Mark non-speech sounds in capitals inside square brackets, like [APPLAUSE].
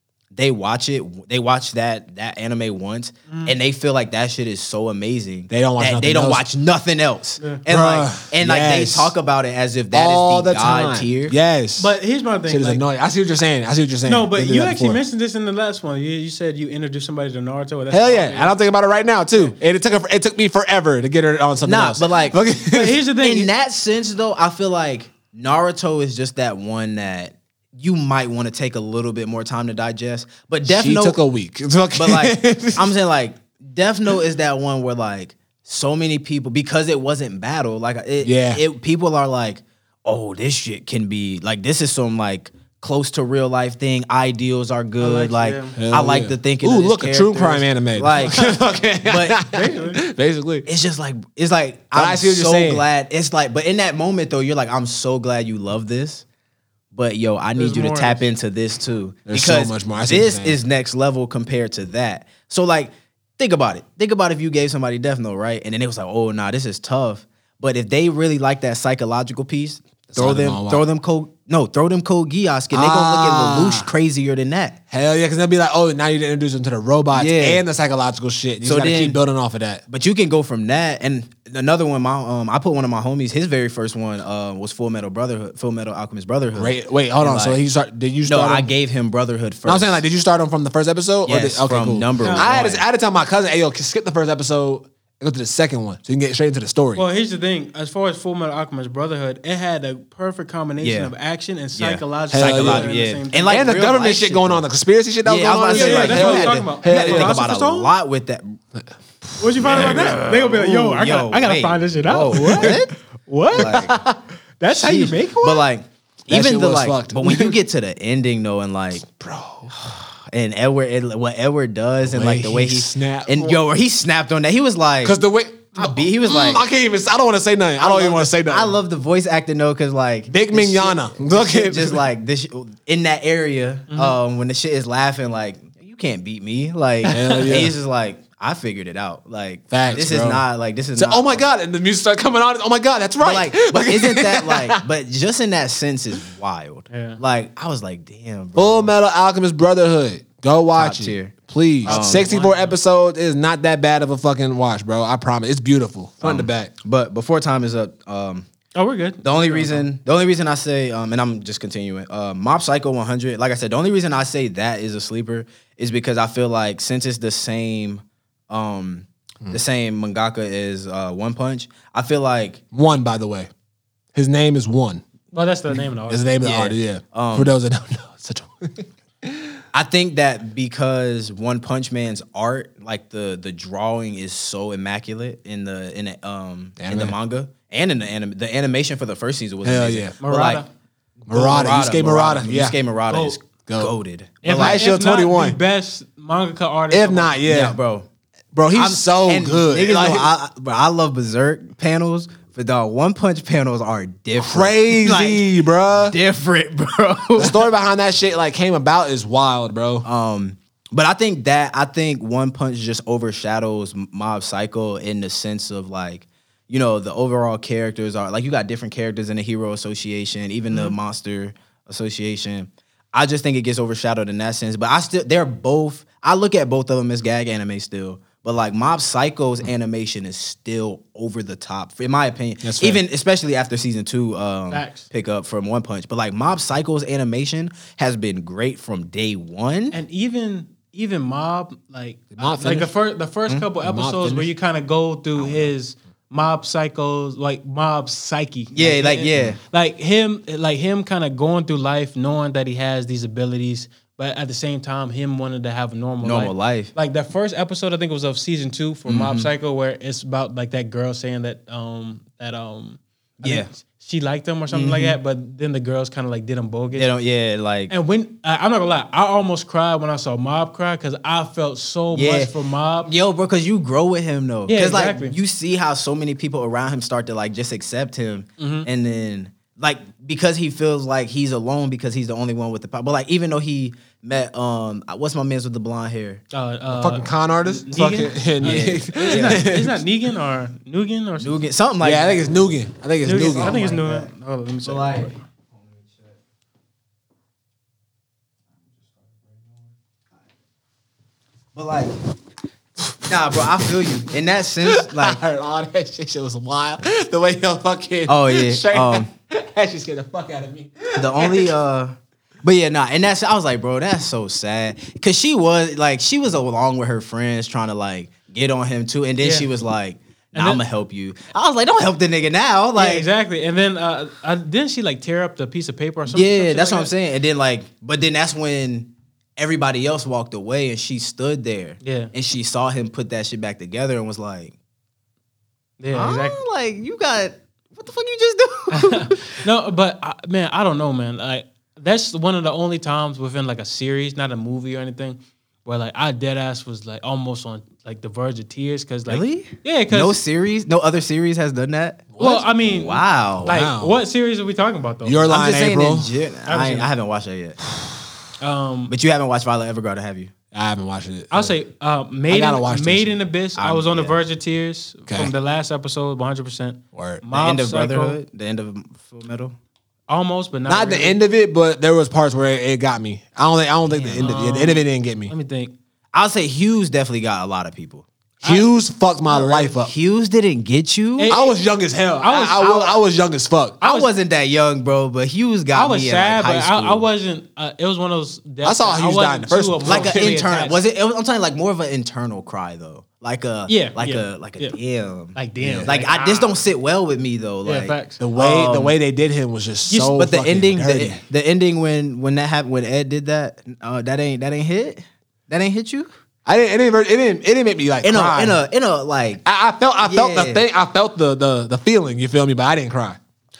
they watch it they watch that that anime once Mm. and they feel like that shit is so amazing. They don't watch that nothing they don't else. watch nothing else. And like Bruh, and like yes. they talk about it as if that is All the, the god time. tier. Yes. But here's my thing. shit is like- annoying. I see what you're saying. I see what you're saying. no, but They did you that actually before. mentioned this in the last one. You, you said you introduced somebody to Naruto. That's Hell Oh, yeah! And I'm thinking about it right now too. And it took her, it took me forever to get her on something Nah, else. but like- Okay. But [LAUGHS] here's the thing. In that sense, though, I feel like Naruto is just that one that you might want to take a little bit more time to digest. But Death she Note took a week. It's okay. [LAUGHS] But like I'm saying, like Death Note is that one where like so many people because it wasn't battle, like it, Yeah. it people are like, oh, this shit can be like this is some like close to real life thing. Ideals are good. like, Like, yeah. I Hell like yeah. the thinking. Ooh, of his look, a true characters. crime anime. Like, [LAUGHS] okay, but basically, it's just like it's like But I'm I see what so you're saying. glad. It's like, but in that moment though, you're like, I'm so glad you love this. But yo, I need There's you to more. tap into this too. There's so because much more. I see what this you're saying. is next level compared to that. So like, think about it. Think about if you gave somebody Death Note, right? And then it was like, oh nah, this is tough. But if they really like that psychological piece, throw not the them, wrong throw one. them cold, no, throw them cold Geass, and they Ah. gonna look at Lelouch crazier than that. hell yeah! Because they'll be like, oh, now you didn't introduce them to the robots Yeah. and the psychological shit. You So just gotta then- keep building off of that. But you can go from that and another one. My um, I put one of my homies. His very first one uh, was Full Metal Brotherhood, Full Metal Alchemist Brotherhood. Right? Wait, hold on. And, so like, he start? Did you no, start? I him- gave him Brotherhood first. No, I'm saying like, did you start them from the first episode? Yes, did, from number I had, one. to, I had to tell my cousin, hey yo, skip the first episode, and go to the second one, so you can get straight into the story. Well, here's the thing. As far as Full Metal Alchemist Brotherhood, it had a perfect combination Yeah. of action and Yeah. psychological. Hell thriller yeah. in the same And, time. like, and the real government life shit shit, going though. on, the conspiracy shit that yeah, I was about to was yeah, say going yeah, that's like, on. hell what I'm yeah, talking the- about. you had Yeah, to think Philosopher's about a Stone? lot with that. What you find out about that? They gonna be like, yo, I, yo, got, I gotta wait. find this shit out. Whoa, what? what? What? Like, [LAUGHS] That's how you make one. But like, even shit the was like, fucked. but when you get to the ending though, and like, bro. And Edward, Ed- what Edward does, and way like the way he he, snapped. and yo, where he snapped on that, he was like, Because the way I be- he was Mm, like- I can't even. I don't want to say nothing. I don't even want to say nothing. I love the voice acting though, because like Big the shit- Mignana. the Look shit at- just like this sh- in that area. Um, when the shit is laughing, like you can't beat me. Like Hell yeah. he's just like I figured it out. Like Facts, this bro. is not like this is So, not. oh my god, and the music started coming on. Oh my god, that's But right. [LAUGHS] like, but isn't that like? But just in that sense is wild. Yeah. Like I was like, damn, bro. Full Metal Alchemist Brotherhood? Go watch Top it, tier. Oh, please. Sixty-four episodes is not that bad of a fucking watch, bro. I promise. It's beautiful, front Um, to back. But before time is up, um, oh, we're good. The only reason, the only reason I say, um, and I'm just continuing, uh, Mob Psycho 100. Like I said, the only reason I say that is a sleeper is because I feel like since it's the same, um, Hmm. the same mangaka as uh, One Punch, I feel like One, by the way, his name is One. Well, that's the name of the artist. His name is Yeah. Um, Artie. Yeah. For those that don't know, it's such a [LAUGHS] I think that because One Punch Man's art, like the the drawing is so immaculate in the in the, um in the anime. manga and in the anime, the animation for the first season was Hell amazing. yeah. But, like, Murata. Murata. Yusuke Murata. Yeah. Yusuke Murata is Goat. goaded. If, Like, if Show not 21. the best mangaka artist. If of all- not, yeah, yeah, bro. bro, he's I'm- so and good. Niggas Like- know I, I- bro, I love Berserk panels, but dog, One Punch panels are different. [LAUGHS] crazy, Like, bro. [LAUGHS] different, bro. The story behind that shit like came about is wild, bro. um, but I think that I think One Punch just overshadows Mob Psycho in the sense of like, you know, the overall characters are like you got different characters in the Hero Association, even Mm-hmm. the Monster Association. I just think it gets overshadowed in that sense. But I still, they're both. I look at both of them as gag anime still. But like Mob Psycho's Mm-hmm. animation is still over the top, in my opinion. That's fair. Even especially after season two, um, Facts. pick up from One Punch. But like Mob Psycho's animation has been great from day one. and even even mob like Mob like the finished? first the first couple episodes where you kind of go through his mob psychos like mob psyche Yeah, like, yeah. like him like him kind of going through life knowing that he has these abilities but at the same time him wanting to have a normal Normal life. like that first episode I think it was of season two for Mob Psycho where it's about like that girl saying that um that um Yeah. think she liked them or something like that. But then the girls kind of like did them bogus. They don't. Yeah, like and when I I'm not gonna lie, I almost cried when I saw Mob cry because I felt so Yeah. much for Mob. Yo, bro, because you grow with him though. Yeah, Because exactly. like you see how so many people around him start to like just accept him, Mm-hmm. and then like because he feels like he's alone because he's the only one with the power. But like even though he met um, what's my man's with the blonde hair? Uh, uh, fucking con artist. Negan? Fucking, [LAUGHS] yeah. It's not, it's not Negan or Nugan or something. Dugan, something like yeah, I think it's Nugan. I think it's Nugan. I think it's Oh my Nugan. Hold on, let me check. like. But like, nah, bro, I feel you in that [LAUGHS] sense. Like, I heard all that shit. Shit was wild. [LAUGHS] The way your fucking Oh, yeah, shirt- um, [LAUGHS] that shit scared the fuck out of me. the only uh but yeah nah and that's i was like bro that's so sad because she was like she was along with her friends trying to like get on him too and then Yeah. she was like nah, And then- i'm gonna help you i was like don't help the nigga now like yeah, yeah, exactly. And then uh, uh, didn't she like tear up the piece of paper or something? some shit that's like what i'm that? saying and then like but then that's when everybody else walked away and she stood there Yeah. and she saw him put that shit back together and was like Yeah, huh? exactly. like you got what the fuck you just [LAUGHS] do [LAUGHS] no, but I, man, I don't know, man. Like that's one of the only times within like a series, not a movie or anything, where like I dead ass was like almost on like the verge of tears because like Really? yeah, because no series no other series has done that well, I mean, wow like Wow. what series are we talking about though? You're I'm lying, just saying April. in gen- I, ain't- I haven't watched that yet. um, But you haven't watched Violet Evergarden, have you? I haven't watched it. I'll say uh, made gotta in, watch this. made in abyss. i I'm- was on the yeah. verge of tears Okay. from the last episode, 100. percent Word. The The Mob end of Psycho, Brotherhood, the end of Full Metal. almost, but not, not the really. end of it, but there was parts where it, it got me. I don't think I don't think the end of it. the end of it didn't get me. Let me think. I'll say Hughes definitely got a lot of people. Hughes fucked my life up. Hughes didn't get you. Hey, I was young as hell. was- I was I, wa- I was, young as fuck. I, I, was, not that young, bro, but Hughes got I was me sad, in like, high but school. I, I wasn't. Uh, it was one of those. That, I saw Hughes die wasn't in the first too one. like an emotionally internal. attached. Was it? it was- I'm saying like more of an internal cry though. Like a Yeah, like yeah, a like yeah. a damn. Like, damn. Like I this don't sit well with me though. Yeah, Like facts. the way the Um, way they did him was just you- so. but the fucking ending, dirty. the, e, the ending when when that happened when Ed did that, uh, that ain't that ain't hit. That ain't hit you I didn't it didn't it didn't, it didn't make me like in cry. a in a in a like I, I felt I felt the Yeah. thing. I felt the the the feeling. You feel me? But I didn't cry.